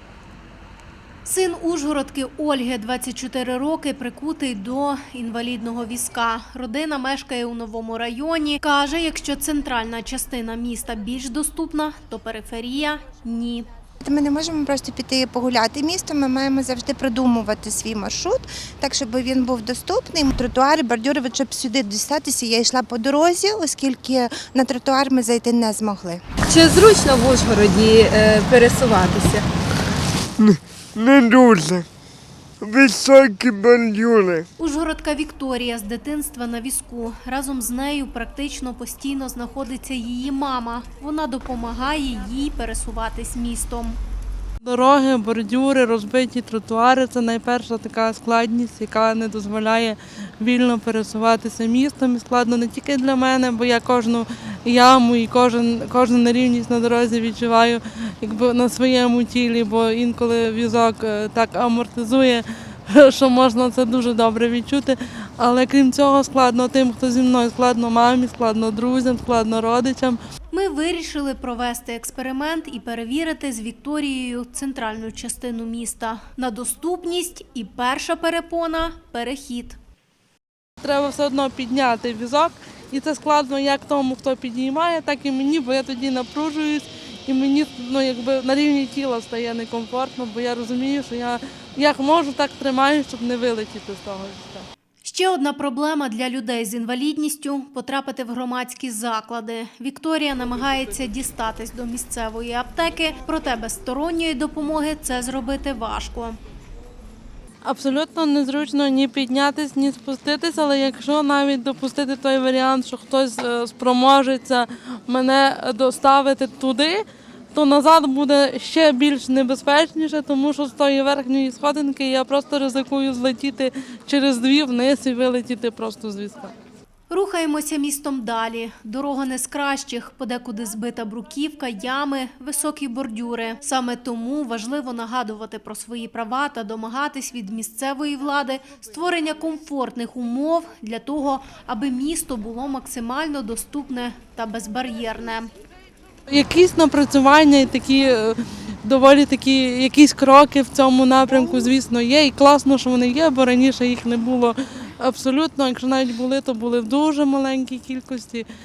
Син Ужгородки Ольги, 24 роки, прикутий до інвалідного візка. Родина мешкає у новому районі. Каже, якщо центральна частина міста більш доступна, то периферія ні. Ми не можемо просто піти і погуляти містом. Ми маємо завжди продумувати свій маршрут, так щоб він був доступний. Тротуари, бордюри, щоб сюди дістатися, я йшла по дорозі, оскільки на тротуар ми зайти не змогли. Чи зручно в Ужгороді е, пересуватися? Не дуже. Високі бандюри. Ужгородка Вікторія з дитинства на візку. Разом з нею практично постійно знаходиться її мама. Вона допомагає їй пересуватись містом. Дороги, бордюри, розбиті тротуари це найперша така складність, яка не дозволяє вільно пересуватися містом. І складно не тільки для мене, бо я кожну яму і кожен, кожну нерівність на дорозі відчуваю якби на своєму тілі, бо інколи візок е, так амортизує, що можна це дуже добре відчути. Але крім цього, складно тим, хто зі мною, складно мамі, складно друзям, складно родичам. Вирішили провести експеримент і перевірити з Вікторією центральну частину міста на доступність. І перша перепона перехід. Треба все одно підняти візок, і це складно як тому, хто підіймає, так і мені, бо я тоді напружуюсь, і мені ну, якби на рівні тіла стає некомфортно, бо я розумію, що я як можу, так тримаю, щоб не вилетіти з того. Ще одна проблема для людей з інвалідністю потрапити в громадські заклади. Вікторія намагається дістатись до місцевої аптеки, проте без сторонньої допомоги це зробити важко. Абсолютно незручно ні піднятись, ні спуститись, але якщо навіть допустити той варіант, що хтось е, спроможеться мене доставити туди, то назад буде ще більш небезпечніше, тому що з тої верхньої сходинки я просто ризикую злетіти через дві вниз і вилетіти просто з візка. Рухаємося містом далі. Дорога не з кращих, подекуди збита бруківка, ями, високі бордюри. Саме тому важливо нагадувати про свої права та домагатись від місцевої влади створення комфортних умов для того, аби місто було максимально доступне та безбар'єрне. Якісь напрацювання такі е, доволі такі якісь кроки в цьому напрямку, звісно, є. І класно, що вони є, бо раніше їх не було абсолютно. Якщо навіть були, то були в дуже маленькій кількості.